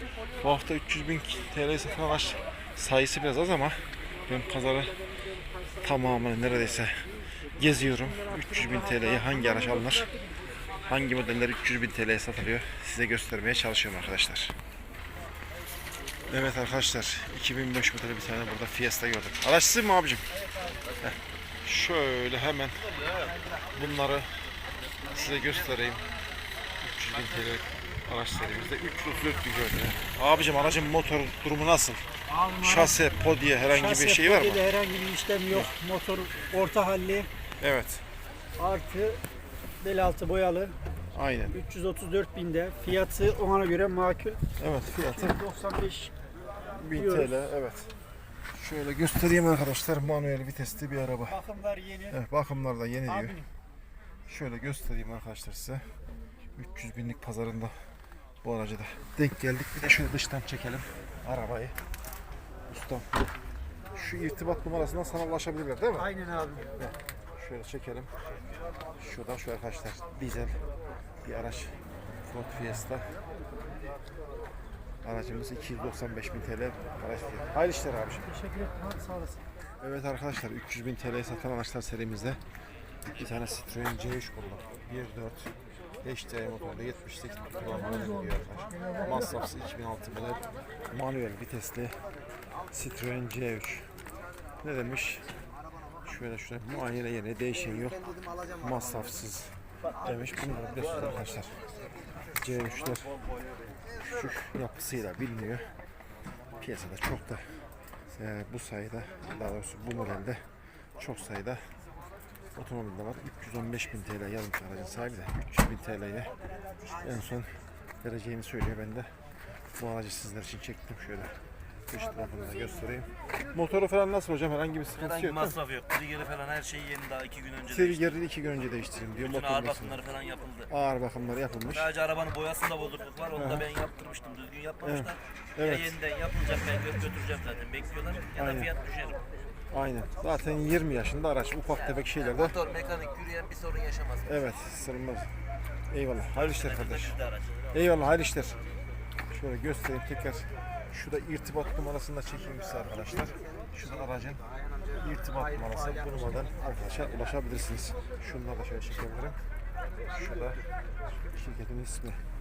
Bu hafta 300 bin TL satan araç sayısı biraz az ama ben pazarı tamamını neredeyse geziyorum. 300 bin TL'ye hangi araç alınır? Hangi modeller 300 bin TL'ye satılıyor? Size göstermeye çalışıyorum arkadaşlar. Evet arkadaşlar 2005 modeli bir tane burada Fiesta gördüm. Araç sizin mi abicim? Heh. Şöyle hemen bunları size göstereyim. 300 bin TL araç serimizde 334 bin gördüm. Abicim aracın motor durumu nasıl? Şase, podye herhangi bir şey var mı? Şase herhangi bir işlem yok. Motor orta halli Evet. artı bel altı boyalı. Aynen. 334 binde. Fiyatı ona göre makul. Evet fiyatı 95 1000 Diyoruz. TL evet. Şöyle göstereyim arkadaşlar manuel vitesli bir araba. bakımlar yeni. Evet bakımlar da yeni diyor. Abi Şöyle göstereyim arkadaşlar size. 300 binlik pazarında bu araca da denk geldik. Bir de şöyle dıştan çekelim arabayı. Ustam şu irtibat numarasından sana ulaşabilirler değil mi? aynen abi. Şöyle çekelim. Şuradan şu arkadaşlar dizel bir araç. Ford Fiesta. Aracımız 295 bin TL araç fiyatı. Hayırlı işler abiciğim. Teşekkür ederim. Abi sağ olasın. Evet arkadaşlar 300 bin TL'ye satan araçlar serimizde bir tane Citroen C3 buldum. 1.4 HDI motorlu 78 kullanmalı gidiyor arkadaşlar. Masrafsız 2006 model manuel vitesli Citroen C3. Ne demiş? Şöyle şöyle muayene yerine değişen yok. Masrafsız demiş. Bunları biliyorsunuz arkadaşlar. C3'ler şu yapısıyla biliniyor. Piyasada çok da ee, bu sayıda daha doğrusu bu modelde çok sayıda otomobilde var. 315 bin TL yazmış aracın sahibi de 300 bin TL'ye en son vereceğini söylüyor. Ben de bu aracı sizler için çektim şöyle. Dış tarafını da göstereyim. Motoru falan nasıl hocam? Herhangi bir sıkıntısı Herhangi yok değil mi? masraf yok. Trigger'i falan her şeyi yeni daha iki gün önce Seri değişti. geri iki gün önce değiştirdim diyor. Bütün Motor ağır bakımları falan yapıldı. Ağır bakımları yapılmış. Sadece arabanın boyasında bozukluk var. Onu da ben yaptırmıştım. Düzgün yapmamışlar. Evet. Ya yeniden yapılacak ben gö- götüreceğim zaten. Bekliyorlar. Ya da Aynen. fiyat düşerim. Aynen. Zaten 20 yaşında araç. Ufak tefek şeylerde. Motor, mekanik, yürüyen bir sorun yaşamaz. Evet. Sırılmaz. Eyvallah. Hayırlı işler kardeş. Bizde araç. Eyvallah hayırlı işler. Şöyle göstereyim tekrar. Şurada irtibat numarasını da size arkadaşlar. Şurada aracın irtibat numarası. Bu numaradan arkadaşlar ulaşabilirsiniz. Şunları da şöyle çekebilirim. Şurada şirketin ismi.